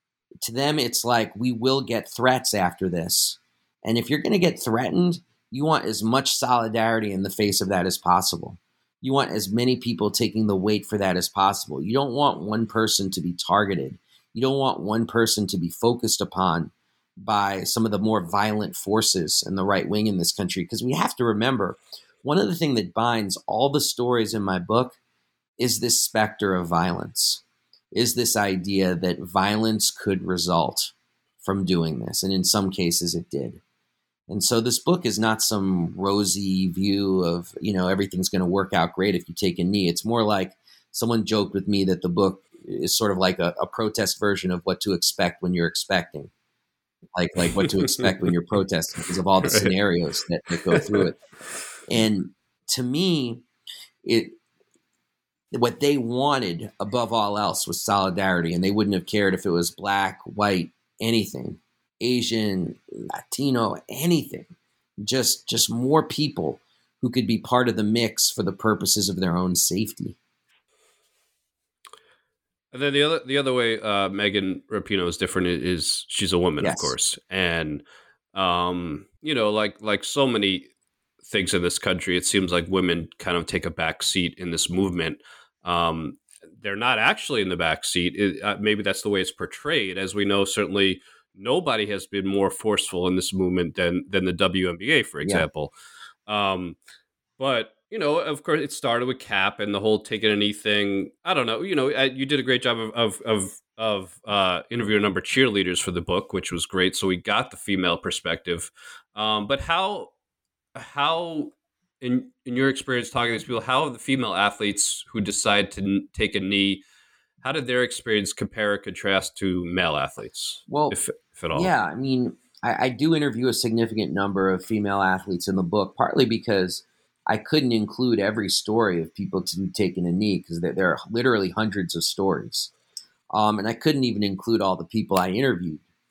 To them, it's like we will get threats after this. And if you're going to get threatened, you want as much solidarity in the face of that as possible. You want as many people taking the weight for that as possible. You don't want one person to be targeted. You don't want one person to be focused upon by some of the more violent forces in the right wing in this country. Because we have to remember one of the things that binds all the stories in my book is this specter of violence is this idea that violence could result from doing this. And in some cases, it did. And so this book is not some rosy view of, you know, everything's going to work out great if you take a knee. It's more like someone joked with me that the book is sort of like a, a protest version of what to expect when you're expecting. Like like what to expect when you're protesting because of all the scenarios that, that go through it. And to me, it what they wanted above all else was solidarity, and they wouldn't have cared if it was black, white, anything, Asian, Latino, anything. Just just more people who could be part of the mix for the purposes of their own safety. And then the other the other way uh, Megan Rapinoe is different is she's a woman, yes. of course, and um, you know, like like so many things in this country, it seems like women kind of take a back seat in this movement. Um, they're not actually in the back seat. It, uh, maybe that's the way it's portrayed. As we know, certainly nobody has been more forceful in this movement than than the WNBA, for example. Yeah. Um, but you know, of course, it started with Kap and the whole taking a knee thing. I don't know. You know, you did a great job of of of, of uh, interviewing a number of cheerleaders for the book, which was great. So we got the female perspective. Um, but how how in in your experience talking to these people, how have the female athletes who decide to n- take a knee, how did their experience compare or contrast to male athletes? Well, if, if at all. Yeah, I mean, I, I do interview a significant number of female athletes in the book, partly because I couldn't include every story of people to, taking a knee because there, there, are literally hundreds of stories. Um, and I couldn't even include all the people I interviewed